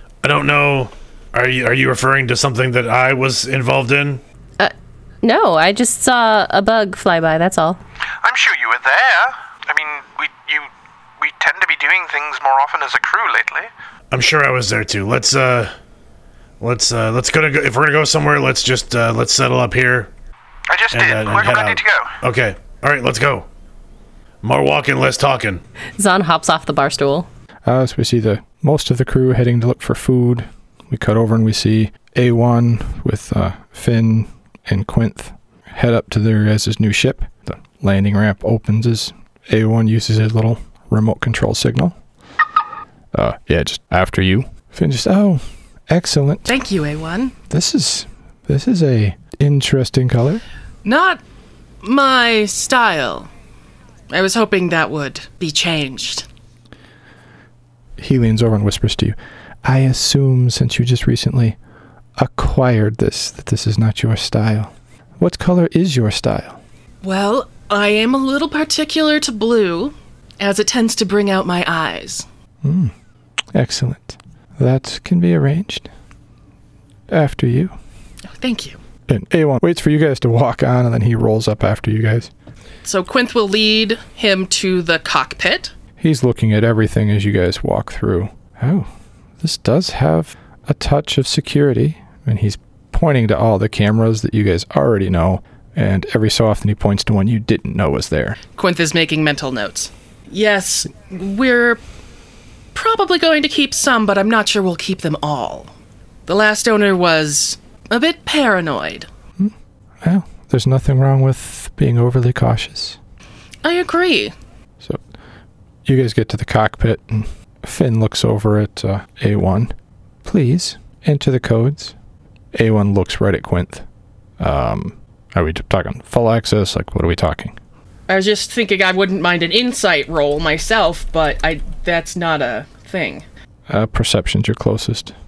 I don't know. Are you are you referring to something that I was involved in? No, I just saw a bug fly by. That's all. I'm sure you were there. I mean, we you we tend to be doing things more often as a crew lately. I'm sure I was there too. Let's uh, let's uh, let's go to if we're gonna go somewhere. Let's just uh, let's settle up here I just and, did. uh, and we're head ready out. to go. Okay. All right. Let's go. More walking, less talking. Zon hops off the bar stool. As we see the most of the crew heading to look for food, we cut over and we see A1 with uh, Finn and Quinth head up to their as his new ship. The landing ramp opens as A1 uses his little remote control signal. Uh, yeah, just after you. Finn just oh, excellent. Thank you, A1. This is this is a interesting color. Not my style. I was hoping that would be changed. He leans over and whispers to you. I assume since you just recently acquired this that this is not your style. What color is your style? Well, I am a little particular to blue, as it tends to bring out my eyes. Excellent. That can be arranged. After you. Oh, Thank you. And A1 waits for you guys to walk on and then he rolls up after you guys. So Quinth will lead him to the cockpit. He's looking at everything as you guys walk through. Oh, this does have a touch of security. And he's pointing to all the cameras that you guys already know. And every so often he points to one you didn't know was there. Quinth is making mental notes. Yes, we're probably going to keep some, but I'm not sure we'll keep them all. The last owner was a bit paranoid. Well, Oh, there's nothing wrong with being overly cautious. I agree. So you guys get to the cockpit, and Finn looks over at uh, A1. Please enter the codes. A1 looks right at Quinth. Um, are we talking full access? Like, what are we talking? I was just thinking I wouldn't mind an insight roll myself, but I that's not a thing. Uh, perception's your closest.